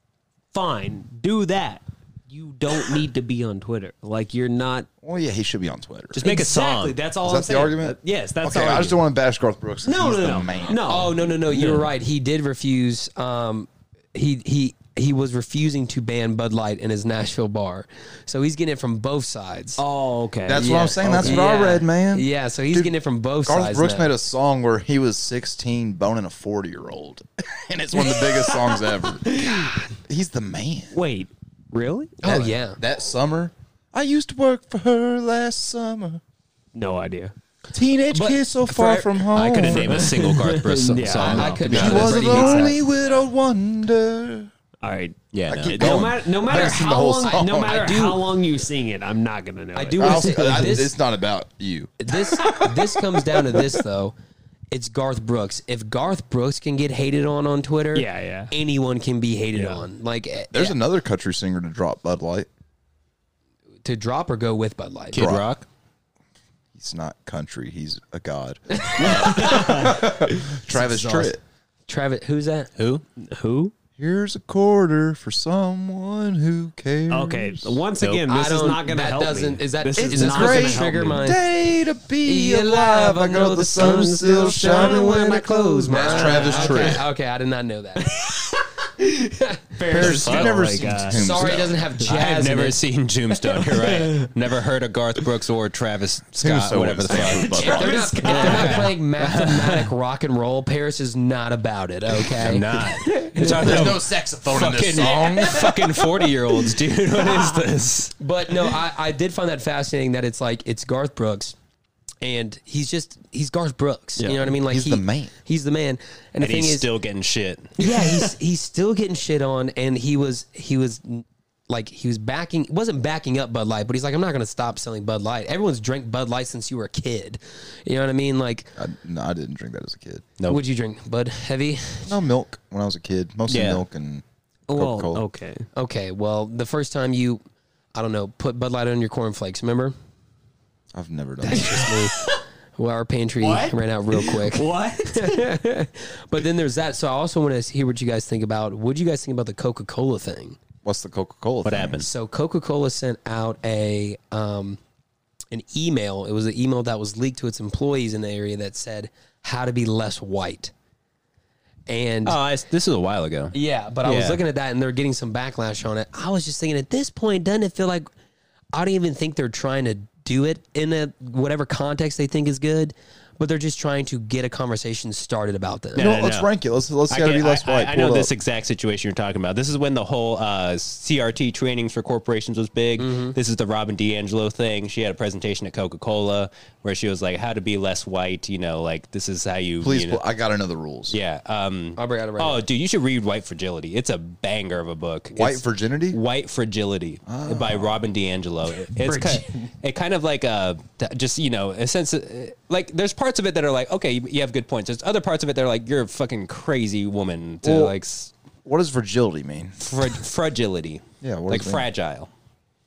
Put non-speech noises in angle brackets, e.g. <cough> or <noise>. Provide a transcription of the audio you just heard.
fine, do that. You don't need to be on Twitter. Like you're not. Well, yeah, he should be on Twitter. Just make exactly. a song. That's all. Is I'm that the saying. Uh, argument? Yes, that's. okay, the I just argument. don't want to bash Garth Brooks. 'cause No, he's no, the no, man. no. Oh no no no! You're No. right. He did refuse. Um, he he he was refusing to ban Bud Light in his Nashville bar, so he's getting it from both sides. Oh, okay. That's what I'm saying. That's okay. what I Yeah. read, man. Yeah, so he's getting it from both Garth sides Brooks now. made a song where he was 16 boning a 40 year old, <laughs> and it's one of the biggest songs ever. He's the man. Wait, really? Oh yeah. That summer, I used to work for her last summer. No idea. Teenage But kid so for- far from home. I couldn't name a single Garth Brooks song. Yeah, I song. couldn't to be either. She He was honest. a Brady hates lonely widow wonder. All right. Yeah, no. keep No, No going. matter, no I matter haven't seen the how whole long, song. no I matter do- how long you sing it, I'm not gonna know. I it. do I want to also- say uh, I- this. it's not about you. this this comes down to this though. It's Garth Brooks. If Garth Brooks can get hated on on Twitter, Yeah, yeah. anyone can be hated Yeah. on. Like eh, There's another country singer to drop Bud Light. eh, to drop or go with Bud Light. Kid Rock. He's not country. He's a <laughs> god. Travis Tritt. Travis, who's that? Who? Who? Here's a quarter for someone who cares. Okay. Once Nope. again, I this is don't- not gonna that help doesn't- me. is that- this is is that not gonna gonna great help trigger me. my- Day to be alive. I know the sun's still shining when I close my eyes. Travis Okay, Tritt. okay, I did not <laughs> know that. Paris, Oh you've never my seen God. Tombstone. Sorry, it doesn't have jazz. I have in never it. seen Tombstone. You're <laughs> right. Never heard of Garth Brooks or Travis Scott, Tombstone whatever the was fuck. with Bud If Light. they're, not, if they're not <laughs> playing mathematic rock and roll, Paris is not about it. Okay, I'm not. <laughs> There's no saxophone fucking <laughs> fucking forty year olds, dude. <laughs> What is this? but no, I, I did find that fascinating that it's like it's Garth Brooks, and he's just he's Garth Brooks. You know what I mean? Like He's he- the man. He's the man. And, the And thing he's is, still getting shit. yeah, <laughs> he's he's still getting shit on, and he was he was like he was backing wasn't backing up Bud Light, but he's like, I'm not gonna stop selling Bud Light. Everyone's drank Bud Light since you were a kid. You know what I mean? Like, I, no, I didn't drink that as a kid. Nope. would you drink Bud Heavy? No milk when I was a kid. Mostly Yeah. milk and Well, Coca-Cola. okay. Okay, well, the first time you, I don't know, put Bud Light on your cornflakes, remember? I've never <laughs> done that. <laughs> Well, our pantry ran out real quick. What? but then there's that. So I also want to hear what you guys think about. What do you guys think about the Coca Cola thing? What's the Coca Cola? What happened? So Coca Cola sent out a um, an email. It was an email that was leaked to its employees in the area that said how to be less white. And Oh, I, this is a while ago. yeah, but I was Yeah. looking at that and they're getting some backlash on it. I was just thinking at this point, doesn't it feel like I don't even think they're trying to do it in a whatever context they think is good, but they're just trying to get a conversation started about this. Yeah. No, No, no, let's no. rank it. Let's let's gotta get- be less white. I, Pull know it this up. exact situation you're talking about. This is when the whole uh, CRT trainings for corporations was big. This is the Robin D'Angelo thing. She had a presentation at Coca Cola where she was like, "How to be less white." You know, like this is how you. Please, you know- pull, I gotta know the rules. yeah. Um, I'll bring out a right oh, now. dude, you should read White Fragility. It's a banger of a book. White Ah. It's- virginity. White Fragility by Robin D'Angelo. It- It's kind it kind of like uh th- just you know a sense of, uh, like there's parts of it that are like okay you, you have good points. There's other parts of it that are like you're a fucking crazy woman to Well- like s- What does virginity mean? fra- fragility. Yeah, what like does that- fragile.